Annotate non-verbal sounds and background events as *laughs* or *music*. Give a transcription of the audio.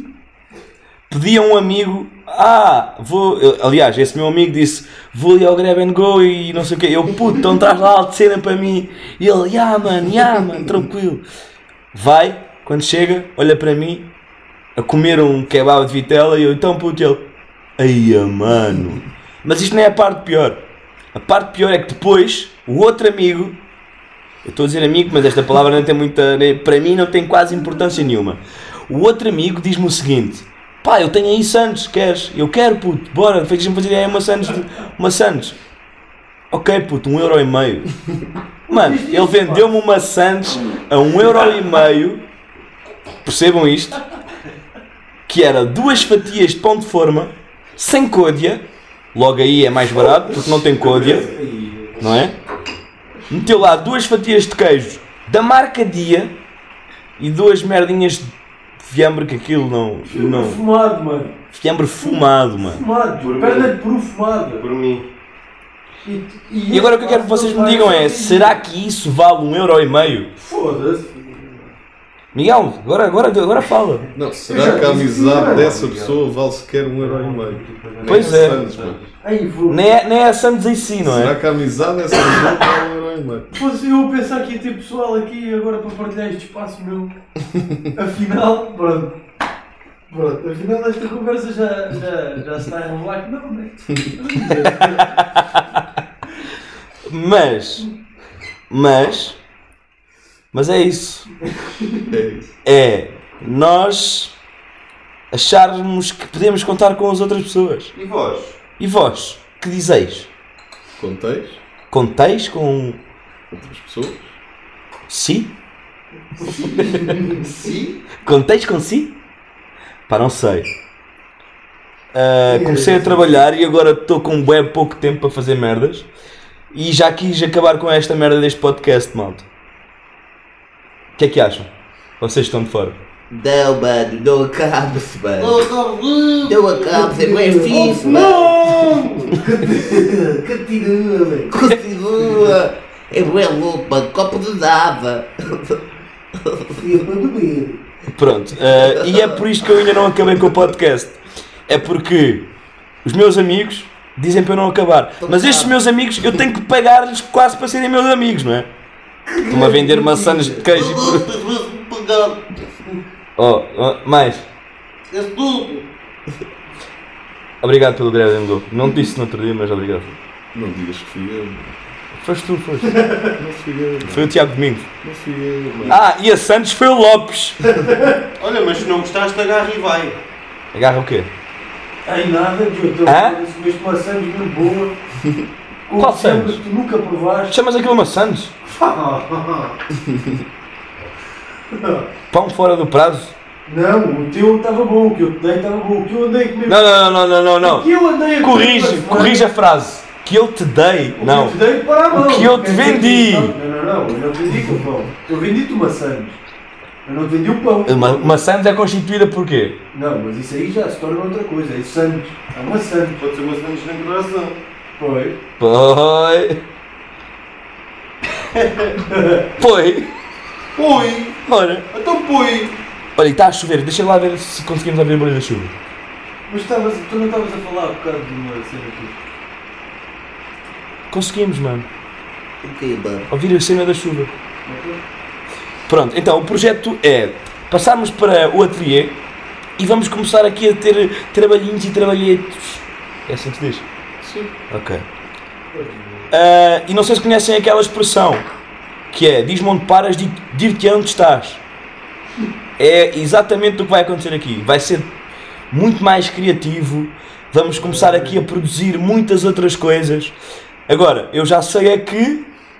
pedi a um amigo, ah, vou... eu- aliás, esse meu amigo disse, vou ali ao Grab and Go e não sei o quê. Eu, puto, então traz lá algo de cena para mim. E ele, yeah mano, yeah mano, tranquilo. Vai, quando chega, olha para mim, a comer um kebab de vitela e eu então puto e ele. Aia mano! Mas isto não é a parte pior. A parte pior é que depois o outro amigo. Eu estou a dizer amigo, mas esta palavra não tem muita. nem- Para mim não tem quase importância nenhuma. O outro amigo diz-me o seguinte: pá, eu tenho aí Santos, queres? Eu quero puto, bora, fez-me fazer aí uma Santos. de- Uma Santos. Ok puto, um euro e meio. Mano, ele vendeu-me uma Santos a um euro e meio. Percebam isto? que era duas fatias de pão de forma, sem côdea, logo aí é mais barato porque não tem côdea, não é? Meteu lá duas fatias de queijo da marca Dia e duas merdinhas de fiambre que aquilo não. não Fumado, mano. fiambre fumado, mano. Fumado. é Perna de peru fumada. Por mim. E agora o que eu quero que vocês me digam é: será que isso vale um euro e meio? Foda-se. Miguel, agora, agora, agora fala. Não, será que a amizade dessa pessoa vale sequer um euro e meio? Nem Pois a é. Santos, mano. Aí, vou. Nem é, nem é a Santos em si, não Será é? que a amizade dessa pessoa vale um euro e meio? Fosse eu a pensar que ia ter pessoal aqui agora para partilhar este espaço meu. Afinal, pronto. Pronto, afinal esta conversa já, já, já se está a revelar que não, né? Mas. Mas. Mas é isso. É isso. é nós acharmos que podemos contar com as outras pessoas. E vós? E vós, que dizeis? Conteis? Conteis com um Outras pessoas? si? Conteis com si? Pá, não sei. Ah, comecei a trabalhar e agora estou com bem pouco tempo para fazer merdas. E já quis acabar com esta merda deste podcast, malta. O que é que acham? Vocês estão de fora. Não, mano, não acaba-se, mano. Não acaba-se, é bem fixe, mano. Não! Continua, velho. Continua. É bem louco, mano. Copo de nada. Fia para beber. Pronto, eh, e é por isto que eu ainda não acabei com o podcast. É porque os meus amigos dizem para eu não acabar. Mas estes meus amigos, eu tenho que pagar-lhes quase para serem meus amigos, não é? Estão-me a vender maçãs de queijo e por... Oh, oh, mais. Obrigado pelo Grab Go. Não te disse no outro dia, mas obrigado. Não digas que fui eu. mano. Foste tu, foste. Não fui eu. mano. Foi o Tiago Domingos. Não fui eu. mano. Ah, e a Santos foi o Lopes. Olha, mas se não gostaste, agarra e vai. Agarra o quê? Ai nada, Diogo, tu Hã? recebeste maçãs *laughs* muito boa. Com Qual sempre Santos? que tu nunca provaste. Chamas aquilo maçãs? Pão fora do prazo? *laughs* Não, o teu estava bom, o que eu te dei estava bom, o que eu andei a comer. Não, não, não, não, não, não. O que eu andei a comer. Corrige, mas, corrige a frase. Que eu te dei. O Não. que eu te dei para a mão. O que eu te Quer dizer vendi. que- Não, não, não, eu não te vendi com o pão. Eu vendi-te o maçãs. Eu não te vendi o pão. Ma- Maçãs é constituída por quê? Não, mas isso aí já se torna outra coisa. É Santos. É uma Santos. Pode ser uma Santos na coração. Pois. Põe. Põe. Põe! Ora. Então põe! Olha, e está a chover. Deixa lá ver se conseguimos ouvir o barulho da chuva. Mas estavas, tu não estavas a falar por causa de uma cena aqui. Conseguimos, mano. Ok, mano. Ouvir a cena da chuva. Pronto, então o projeto é passarmos para o ateliê e vamos começar aqui a ter trabalhinhos e trabalhetos. É assim que se diz? Sim. Ok. Ah, e não sei se conhecem aquela expressão que é diz-me onde paras, di- dir-te onde estás. É exatamente o que vai acontecer aqui. Vai ser muito mais criativo. Vamos começar aqui a produzir muitas outras coisas. Agora, eu já sei é que